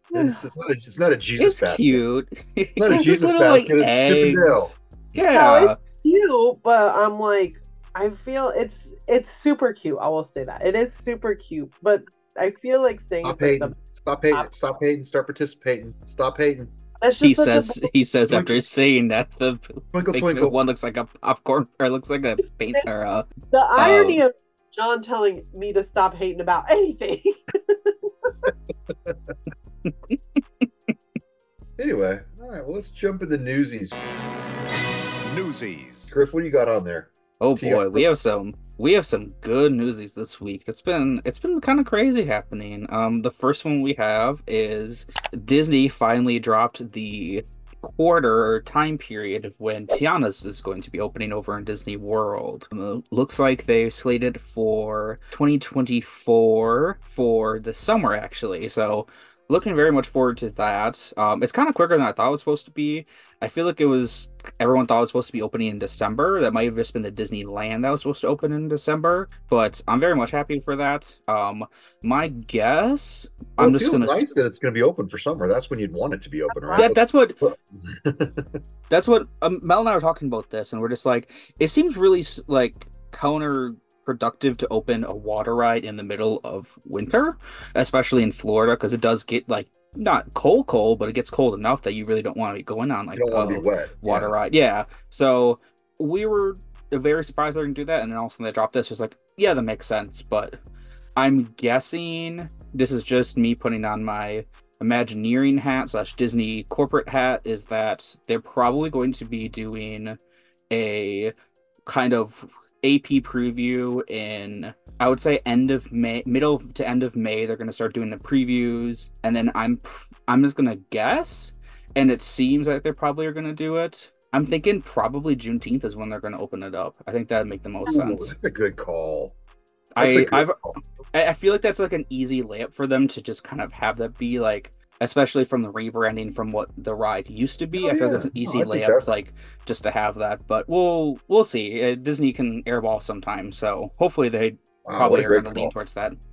It's, it's not a it's not a Jesus It's basket. cute. not a It's Jesus little, basket, it's Chip 'n' Dale. eggs. Yeah. cute, but I'm like, I feel it's it's super cute. I will say that it is super cute, but I feel like saying Stop it's like hating. Stop hating. Stop hating. Start participating. Stop hating. He such a says he says after saying that the Twinkle twinkle. one looks like a popcorn or looks like a paint or a The irony Um, of John telling me to stop hating about anything. Anyway, all right. Well, let's jump into newsies. Newsies. Griff, what do you got on there? Oh So you boy, we have some we have some good newsies this week. It's been it's been kind of crazy happening. Um, the first one we have is Disney finally dropped the quarter or time period of when Tiana's is going to be opening over in Disney World. Uh, looks like they slated for 2024 for the summer actually. So looking very much forward to that. Um, it's kind of quicker than I thought it was supposed to be. I feel like it was everyone thought it was supposed to be opening in December. That might have just been the Disneyland that was supposed to open in December, but I'm very much happy for that. Um, my guess, Well, I'm just gonna. nice that it's going to be open for summer. That's when you'd want it to be open, right? That, that's what that's what um, Mel and I were talking about this, and we're just like, it seems really like like counterproductive to open a water ride in the middle of winter, especially in Florida, because it does get like not cold, cold, but it gets cold enough that you really don't want to be going on like you don't want to be wet. water Yeah. ride. Yeah. So we were very surprised they're gonna do that, and then all of a sudden they dropped this. It was like, yeah, that makes sense. But I'm guessing this is just me putting on my Imagineering hat slash Disney corporate hat. Is that they're probably going to be doing a kind of AP preview in I would say end of May, middle to end of May. They're gonna start doing the previews, and then I'm I'm just gonna guess and it seems like they probably are going to do it. I'm thinking probably Juneteenth is when they're going to open it up. I think that'd make the most Ooh, sense. That's a good call. That's I good I've call. I I feel like that's like an easy layup for them to just kind of have that be like especially from the rebranding from what the ride used to be. Oh, I feel like yeah. it's an easy I think layup, like just to have that. But we'll we'll see. Uh, Disney can airball sometime, so hopefully they Wow, probably are going to lean towards that.